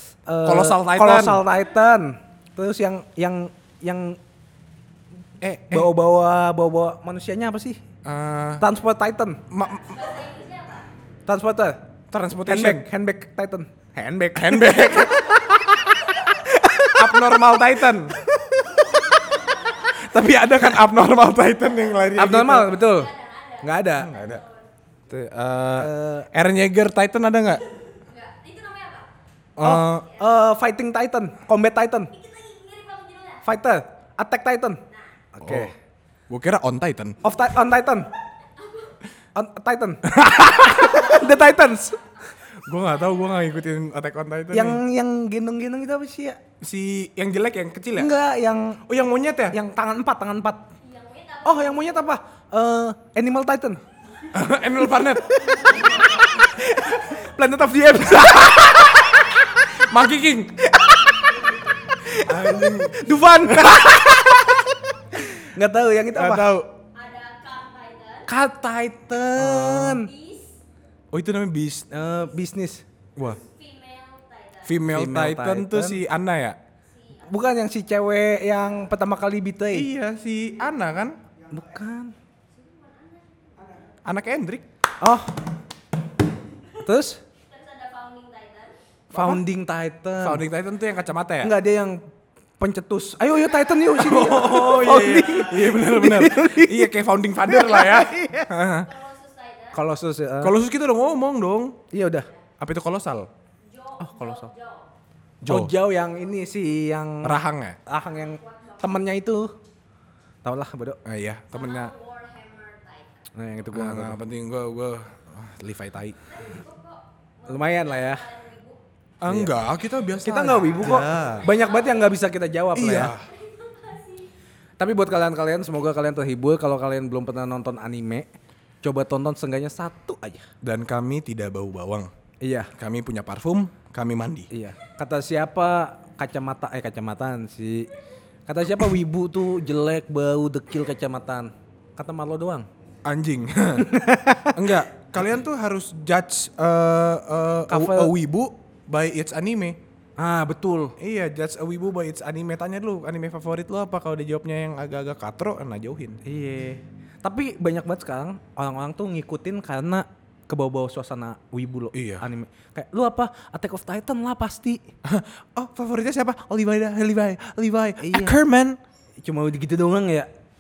eh, Colossal Titan. Colossal Titan. Terus yang yang yang eh, eh, bawa-bawa bawa-bawa manusianya apa sih? eh, Transport Titan. ma- ma- Bahasa Inggrisnya apa? Transporter. Handbag, transportation. handbag Titan. Handbag. Handbag. abnormal Titan. Tapi ada kan abnormal Titan yang gitu? lari. Iya, Abnormal, betul. Nggak ada. Gak ada. Tuh, eh, Eren Yeager Titan ada nggak? Oh, eh, Fighting Titan, Combat Titan, Dikit lagi mirip sama judulnya. Fighter, Attack Titan. Oke. Gue oh. kira on Titan. Of Ti- on Titan. On Titan. The Titans. Gue nggak tahu, gue nggak ngikutin Attack on Titan. Yang nih. yang gendong-gendong itu apa sih ya? si yang jelek yang kecil ya? Enggak, yang Oh yang monyet ya? yang tangan empat, tangan empat. Yang punya tahu. Oh, yang monyet apa? Eh, Animal Titan. Animal Planet. Planet of the Apes. Monkey King. Anjing. Dufan. Nggak tahu yang itu Nggak apa? tahu. Ada Car Titan, Cut Titan. Beast, Oh itu namanya Beast. Eh, bisnis. Wah. Female Titan. Female, Female Titan, tuh Titan. si Anna ya? Bukan yang si cewek yang pertama kali bitai. Iya si Anna kan? Bukan. Anak Hendrik. Oh. Terus Terus ada Founding Titan. Founding Titan. Founding Titan tuh yang kacamata ya? Enggak ada yang pencetus. Ayo yuk Titan yuk sini. Oh iya. iya. Iya benar benar. iya kayak founding father lah ya. Colossus Titan. Kolossus ya. eh. Kolossus kita udah ngomong dong. iya udah. Apa itu kolosal? Jo. Oh, kolosal. Jo. Jo. Oh, jauh yang ini sih yang Rahang ya? Ahang yang temennya itu. Tau lah bodoh. Ah, iya, temennya. Sama Warhammer Titan. Nah yang itu Gua gua nggak nggak penting gua gua ah, Levi Tai. tahu. Lumayan lah ya. Ah, Enggak, Iya. kita biasa. Kita nggak wibu kok. Banyak banget yang nggak bisa kita jawab lah ya. Oh, Iya. Tapi buat kalian-kalian semoga kalian terhibur kalau kalian belum pernah nonton anime, coba tonton seenggaknya satu aja. Dan kami tidak bau bawang. Iya. Kami punya parfum, kami mandi. Iya. Kata siapa kacamata eh kacamataan sih. Kata siapa wibu tuh jelek, bau, dekil kacamataan. Kata Marlo doang. Anjing. Enggak, kalian tuh harus judge eh, eh, a- Cover. a wibu by its anime. Ah, betul. Iya, judge a wibu by its anime. Tanya dulu anime favorit lo apa kalau dia jawabnya yang agak-agak katro, nah jauhin. Iya. Tapi banyak banget sekarang orang-orang tuh ngikutin karena kebawa-bawa suasana wibu lo Iya. anime. Kayak lu apa? Attack of Titan lah pasti. oh, favoritnya siapa? Levi, dah, Levi, Levi, Ah, Iya. Ackerman. Cuma gitu doang ya.